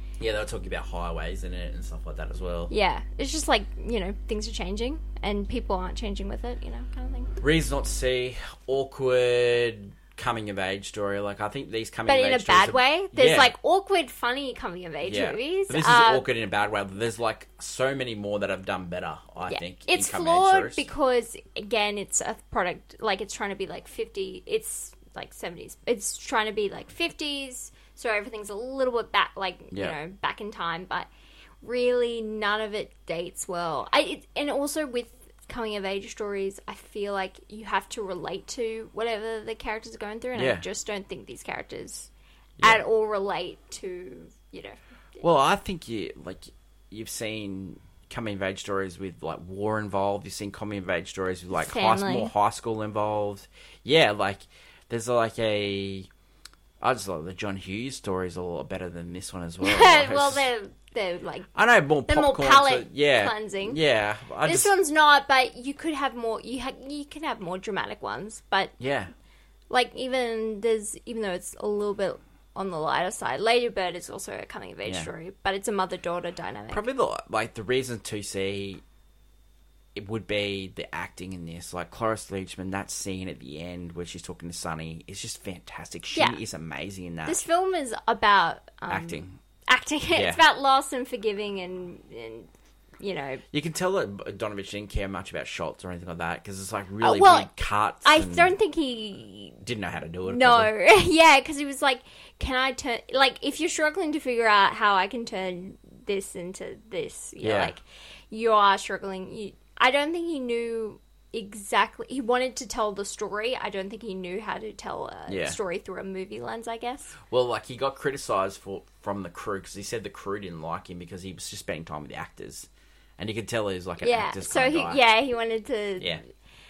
Yeah, they were talking about highways in it and stuff like that as well. Yeah, it's just like you know things are changing and people aren't changing with it, you know, kind of thing. Reasons not to see awkward coming of age story. Like I think these coming But of in age a stories bad are- way. There's Yeah. like awkward, funny coming of age Yeah. movies. But This is Uh, awkward in a bad way. There's like so many more that have done better. I yeah. think in it's coming of age flawed stories. because again, it's a product like it's trying to be like 50. It's like 70s. It's trying to be like 50s. So everything's a little bit back, like Yeah. you know, back in time. But really, none of it dates well. I it, and also with coming of age stories, I feel like you have to relate to whatever the characters are going through, and I Yeah. just don't think these characters at all relate to you know Well, I think you like you've seen coming of age stories with like war involved. You've seen coming of age stories with like high, Family. more high school involved. Yeah, like there's like a. I just like the John Hughes story is a lot better than this one as well. Like, well, it's- they're they're like I know more they're more popcorn. so- palate yeah, cleansing. Yeah, I this just, one's not, but you could have more. You ha- you can have more dramatic ones, but yeah, like even there's even though it's a little bit on the lighter side, Lady Bird is also a coming of age Yeah. story, but it's a mother daughter dynamic. probably the like the reason to see it would be the acting in this like Cloris Leachman that scene at the end where she's talking to Sunny is just fantastic she Yeah. is amazing in that This film is about um, acting Acting. Yeah. it's about loss and forgiving and and you know. you can tell that Donovich didn't care much about shots or anything like that because it's like really Oh, well, big cuts I and don't think he didn't know how to do it probably. No, yeah, because he was like, "Can I turn like if you're struggling to figure out how I can turn this into this?" you know, Yeah. like you are struggling. You, I don't think he knew exactly. He wanted to tell the story. I don't think he knew how to tell a Yeah. story through a movie lens. I guess. well like he got criticized for from the crew because he said the crew didn't like him because he was just spending time with the actors and you could tell he was like an Yeah. actor's So kind he, of guy. yeah, he wanted to. yeah And